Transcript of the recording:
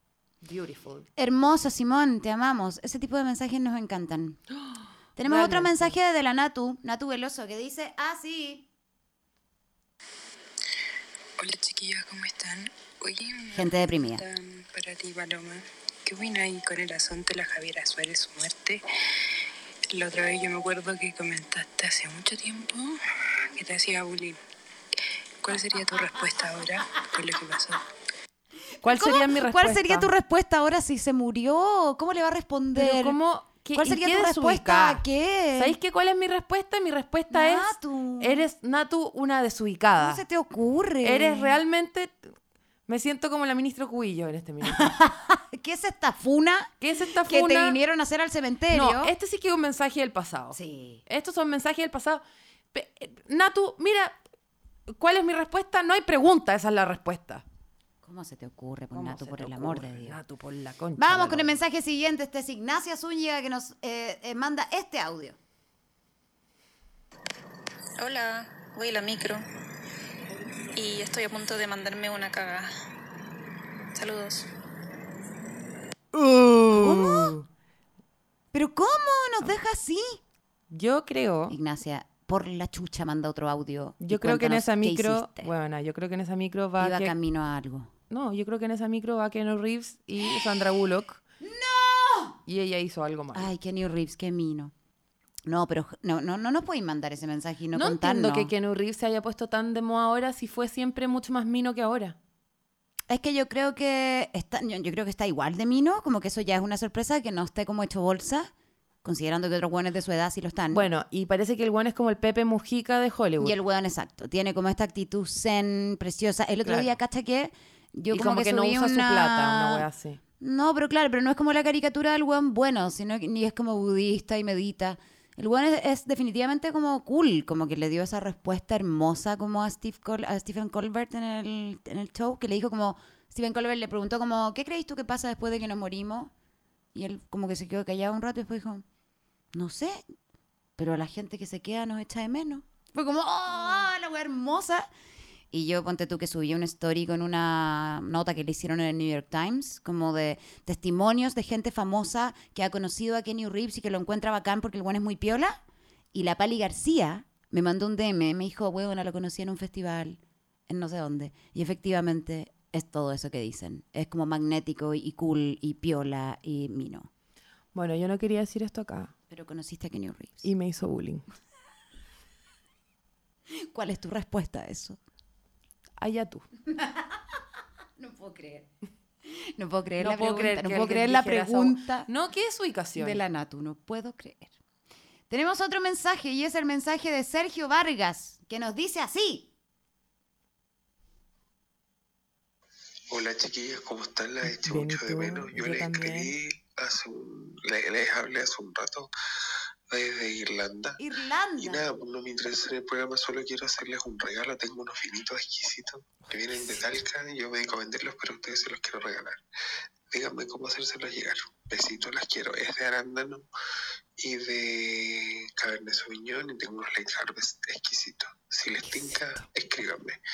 Beautiful. Hermoso, Simón, te amamos. Ese tipo de mensajes nos encantan. Tenemos otro realmente. mensaje de la Natu, Natu Veloso, que dice, ah, sí. Hola chiquillos, ¿cómo están? Oye, una Gente deprimida. pregunta para ti, Paloma. ¿Qué opináis con el asunto de la Javiera Suárez, su muerte? La otra vez yo me acuerdo que comentaste hace mucho tiempo que te hacía bullying. ¿Cuál sería tu respuesta ahora con lo que pasó? ¿Cuál ¿Cómo- sería mi respuesta? ¿Cuál sería tu respuesta ahora si se murió? ¿Cómo le va a responder? Pero ¿cómo- qué- ¿Cuál y sería qué tu respuesta? desubicada? ¿A qué? ¿Sabéis qué? ¿Cuál es mi respuesta? Mi respuesta Natu. es, eres Natu una ¿Cómo desubicada. se te ocurre? Eres realmente, me siento como la ministra Cubillo en este minuto. ¿Qué es esta funa ¿Qué es esta que te funa? vinieron a hacer al cementerio? no, este sí que es un mensaje del pasado. Sí. Estos son mensajes del pasado. Pe- eh, Natu, mira, ¿cuál es mi respuesta? No hay pregunta, esa es la respuesta. ¿Cómo se te ocurre, pues, ¿Cómo Natu, se por te el amor de ocurre, Dios? Natu, por la concha. Vamos de con la el lora. mensaje siguiente. Este es Ignacia Zúñiga que nos eh, eh, manda este audio. Hola, voy a la micro y estoy a punto de mandarme una caga. Saludos. ¿Cómo? ¿Pero cómo nos deja así? Yo creo, Ignacia, por la chucha manda otro audio. y yo creo que en cuéntanos esa qué micro, hiciste. bueno, yo creo que en esa micro va Iba que- camino a algo. no, yo creo que en esa micro va Keanu Reeves y Sandra Bullock. ¡No! Y ella hizo algo mal. Ay, Kenny Reeves, qué mino. No, pero no, no, no nos podéis mandar ese mensaje y no, no entiendo contarnos. que Keanu Reeves se haya puesto tan de moda ahora si fue siempre mucho más mino que ahora. Es que yo creo que está, yo, yo creo que está igual de mino, como que eso ya es una sorpresa que no esté como hecho bolsa, considerando que otros guanes de su edad sí lo están. Bueno, y parece que el one es como el Pepe Mujica de Hollywood. Y el weón, exacto. Tiene como esta actitud zen preciosa. El otro Claro. día, cacha que yo Y como, que, no subí usa una... su plata, una wea así. No, pero claro, pero no es como la caricatura del weón bueno, sino que ni es como budista y medita. El weón es, es definitivamente como cool, como que le dio esa respuesta hermosa como a, Steve Col- a Stephen Colbert en el, en el show, que le dijo como, Stephen Colbert le preguntó como, ¿qué crees tú que pasa después de que nos morimos? Y él como que se quedó callado un rato y después dijo, no sé, pero a la gente que se queda nos echa de menos. Fue como, ¡oh, la wea hermosa! Y yo, ponte tú, que subí una story con una nota que le hicieron en el New York Times, como de testimonios de gente famosa que ha conocido a Kenny Reeves y que lo encuentra bacán porque el buen es muy piola. Y la Pali García me mandó un DM, me dijo, huevona, lo conocí en un festival, en no sé dónde. Y efectivamente es todo eso que dicen. Es como magnético y cool y piola y mino. Bueno, yo no quería decir esto acá Pero conociste a Kenny Reeves. y me hizo bullying. ¿Cuál es tu respuesta a eso? Allá tú. No puedo creer. No puedo creer No la puedo pregunta. creer no que puedo alguien creer la dijera esa- pregunta No, ¿qué es ubicación? de la Natu. No puedo creer. Tenemos otro mensaje y es el mensaje de Sergio Vargas que nos dice así. Hola chiquillas, ¿cómo están? Las eché Ven mucho de tú, menos. Yo, yo les también. escribí hace un, le- les hablé hace un rato desde Irlanda. Y Irlanda. nada, pues, no me interesa en el programa, solo quiero hacerles un regalo. Tengo unos vinitos exquisitos que vienen de Talca y yo me dedico a venderlos, pero a ustedes se los quiero regalar. Díganme cómo hacérselos llegar. Besitos, las quiero. Es de arándano y de Cabernet Sauvignon y tengo unos Late Harvest exquisitos. Si les tinca, escríbanme.